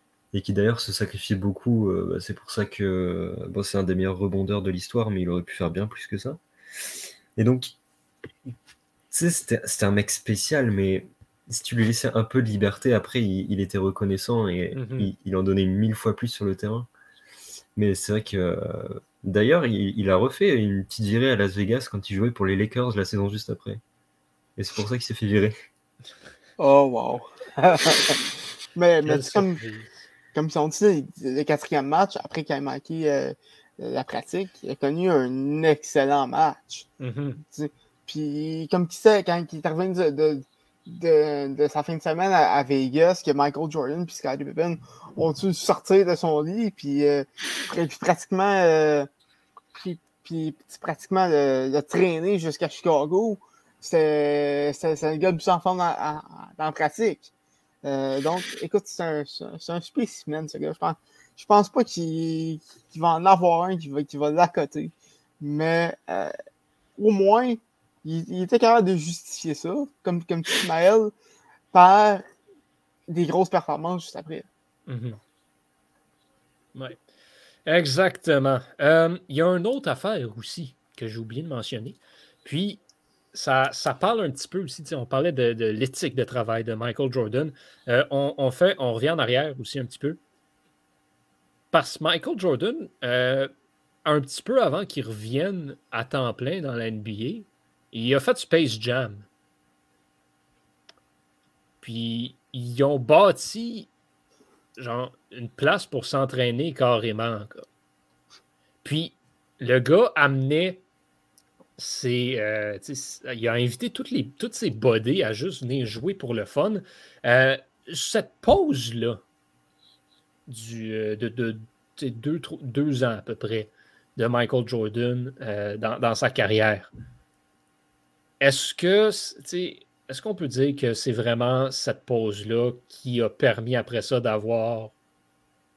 et qui d'ailleurs se sacrifiait beaucoup. Euh, bah, c'est pour ça que bon, c'est un des meilleurs rebondeurs de l'histoire, mais il aurait pu faire bien plus que ça. Et donc, sais, c'était un mec spécial, mais si tu lui laissais un peu de liberté, après, il, était reconnaissant et mhm. il, en donnait mille fois plus sur le terrain. Mais c'est vrai que. D'ailleurs, il, a refait une petite virée à Las Vegas quand il jouait pour les Lakers la saison juste après. Et c'est pour ça qu'il s'est fait virer. Oh, wow! mais mais comme, comme si on dit, le quatrième match, après qu'il ait manqué euh, la pratique, il a connu un excellent match. Mhm. Puis, comme tu sais, quand il est revenu de, de, de, sa fin de semaine à, Vegas, que Michael Jordan puis Scottie Pippen ont dû sortir de son lit, puis, euh, puis pratiquement, euh, puis, puis, pratiquement le, le traîner jusqu'à Chicago. C'est un gars de en forme dans, la pratique. Euh, donc, écoute, c'est un, un, spécimen, ce gars. Je pense, je pense pas qu'il va en avoir un qui va, qui va l'accoter. Mais au moins, il, était capable de justifier ça, comme, comme Ismaël, par des grosses performances juste après. Oui. Exactement. Euh, il y a une autre affaire aussi que j'ai oublié de mentionner. Puis, ça, ça parle un petit peu aussi, on parlait de, l'éthique de travail de Michael Jordan. Euh, on, fait, on revient en arrière aussi un petit peu. Parce que Michael Jordan, euh, un petit peu avant qu'il revienne à temps plein dans la NBA, il a fait Space Jam. Puis ils ont bâti genre une place pour s'entraîner carrément. Puis le gars amenait ses, euh, il a invité toutes, les, toutes ses bodies à juste venir jouer pour le fun. Euh, cette pause-là, euh, de, de, deux, deux, ans à peu près, de Michael Jordan dans, sa carrière, est-ce que, est-ce qu'on peut dire que c'est vraiment cette pause-là qui a permis après ça d'avoir